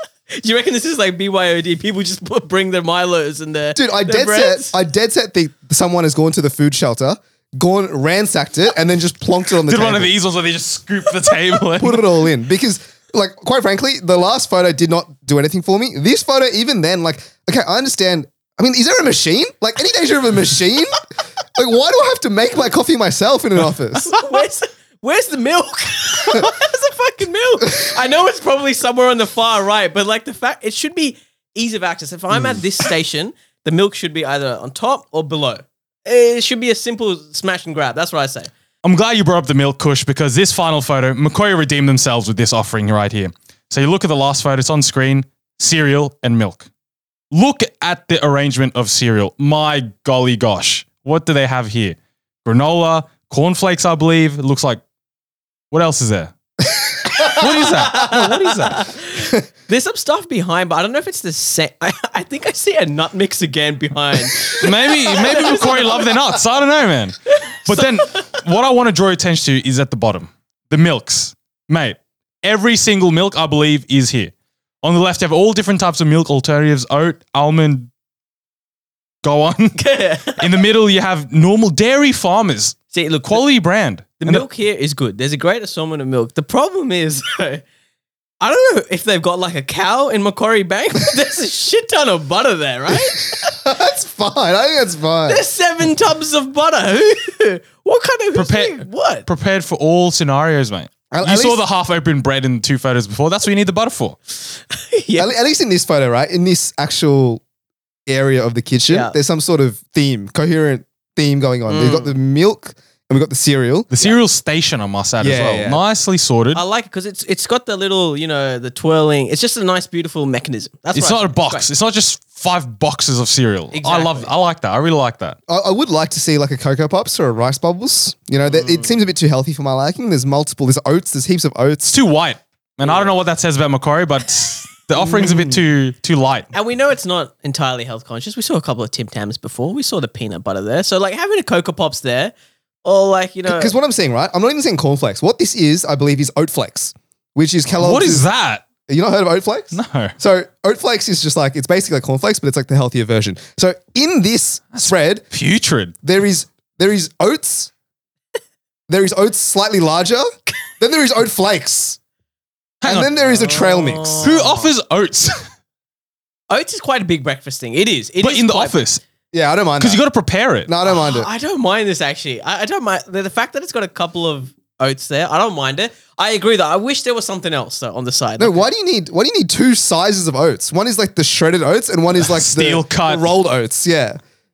Do you reckon this is like BYOD? People just put, bring their Milos and their Dude, I their dead breads? set I dead set think someone has gone to the food shelter, gone ransacked it, and then just plonked it on the Did table. one of these ones where they just scoop the table. Put And- it all in because like quite frankly, the last photo did not do anything for me. This photo, even then, like, okay, I understand. I mean, is there a machine? Like any danger of a machine? like, why do I have to make my coffee myself in an office? Where's Where's the milk? Where's the fucking milk? I know it's probably somewhere on the far right, but like the fact it should be ease of access. If I'm Hmm. at this station, the milk should be either on top or below. It should be a simple smash and grab. That's what I say. I'm glad you brought up the milk kush because this final photo, Macquarie redeemed themselves with this offering right here. So you look at the last photo, it's on screen cereal and milk. Look at the arrangement of cereal. My golly gosh. What do they have here? Granola, cornflakes, I believe. It looks like. What else is there? what is that? No, what is that? There's some stuff behind, but I don't know if it's the same. I, I think I see a nut mix again behind. Maybe maybe Macquarie love their nuts. I don't know, man. But then what I want to draw your attention to is at the bottom. The milks. Mate, every single milk I believe is here. On the left, you have all different types of milk alternatives, oat, almond. Go on. In the middle, you have normal dairy farmers, see, look, quality. quality brand. The And milk here is good. There's a great assortment of milk. The problem is, though, I don't know if they've got like a cow in Macquarie Bank, but there's a shit ton of butter there, right? that's fine. I think that's fine. There's seven tubs of butter. Who? What kind of who's Prepare- doing what? prepared for all scenarios, mate. At- you at saw least- the half open bread in two photos before. That's what you need the butter for. At, at least in this photo, right? In this actual area of the kitchen, Yeah. there's some sort of theme, coherent theme going on. We've got the Mm. milk and we've got the cereal. The cereal station, I must add, as Yeah, well. yeah. Nicely sorted. I like it because it's it's got the little you know the twirling. It's just a nice, beautiful mechanism. That's it's what I not a think. box. It's not just five boxes of cereal. I love. Exactly. I like that. I really like that. I, I would like to see like a Cocoa Pops or a Rice Bubbles. You know, that, Mm. it seems a bit too healthy for my liking. There's multiple, there's oats, there's heaps of oats. It's too white, and I don't know what that says about Macquarie, but the offering's a bit too too light. And we know it's not entirely health conscious. We saw a couple of Tim Tams before. We saw the peanut butter there. So like having a Cocoa Pops there, or like you know, Because what I'm saying, right? I'm not even saying cornflakes. What this is, I believe, is oat flakes, which is Kellogg's. What is that? You not heard of oat flakes? No. So oat flakes is just like it's basically like cornflakes, but it's like the healthier version. So in this spread, Putrid. there is there is oats. There is oats slightly larger. then there is oat flakes. Hang and on. Oh. then there is a trail mix. Who offers oats? oats is quite a big breakfast thing. It is. It but is in the quite- office, Yeah, I don't mind. because you that. got Ah, to prepare it. No, I don't mind it. I don't mind this actually. I, I don't mind the, the fact that it's got a couple of oats there. I don't mind it. I agree that I wish there was something else though, on the side. No, Like, why do you need why do you need two sizes of oats? One is like the shredded oats and one is like Steel the, cut. the rolled oats. Yeah.